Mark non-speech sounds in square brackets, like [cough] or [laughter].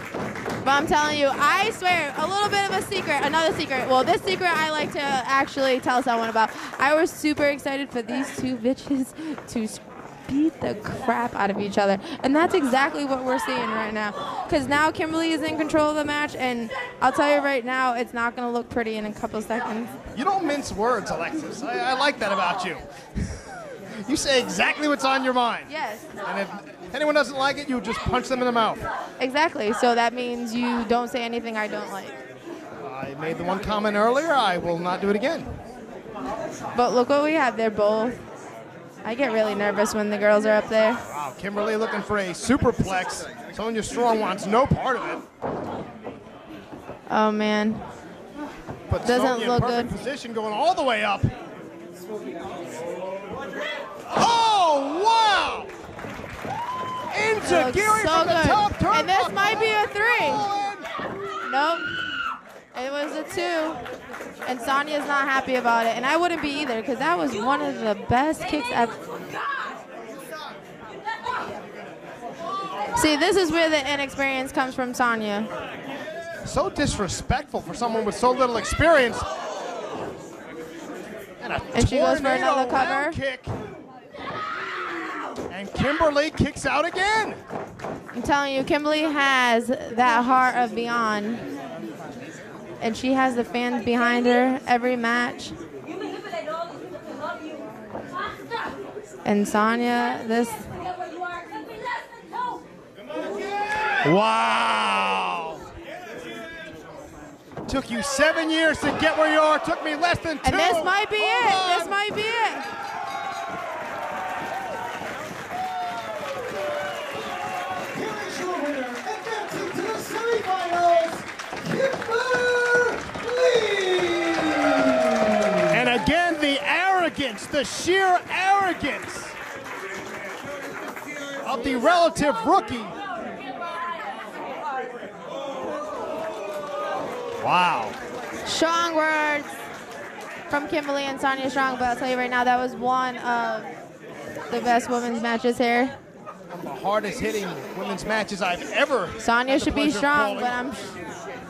But I'm telling you, I swear, a little bit of a secret, another secret. Well, this secret I like to actually tell someone about. I was super excited for these two bitches to beat the crap out of each other. And that's exactly what we're seeing right now. Because now Kimber Lee is in control of the match, and I'll tell you right now, it's not going to look pretty in a couple seconds. You don't mince words, Alexis. I, I like that about you. [laughs] you say exactly what's on your mind. Yes, And if anyone doesn't like it, you just punch them in the mouth. exactly. So that means you don't say anything I don't like. I made the one comment earlier. I will not do it again. But look what we have. They're both. I get really nervous when the girls are up there. Wow, Kimber Lee looking for a superplex. Sonya Strong wants no part of it. Oh man. But Doesn't Sonya look good. position going all the way up. Oh, wow! Into Geary so from the good. top turn. And this might be a three. Nope. It was a two. And Sonya's not happy about it. And I wouldn't be either because that was one of the best kicks I've. See, this is where the inexperience comes from Sonya. So disrespectful for someone with so little experience. And, And she goes for another cover. Kick. And Kimber Lee kicks out again. I'm telling you, Kimber Lee has that heart of beyond. And she has the fans behind her every match. And Sonya, this Wow. Took you seven years to get where you are. Took me less than two. and this might be Hold it. on. This might be it. Here is your winner, advancing to the semifinals, Kimberly! And again, the arrogance, the sheer arrogance of the relative rookie. Wow. Strong words from Kimber Lee and Sonya Strong, but I'll tell you right now, that was one of the best women's matches here. The hardest hitting women's matches I've ever. Sonya should be strong, but I'm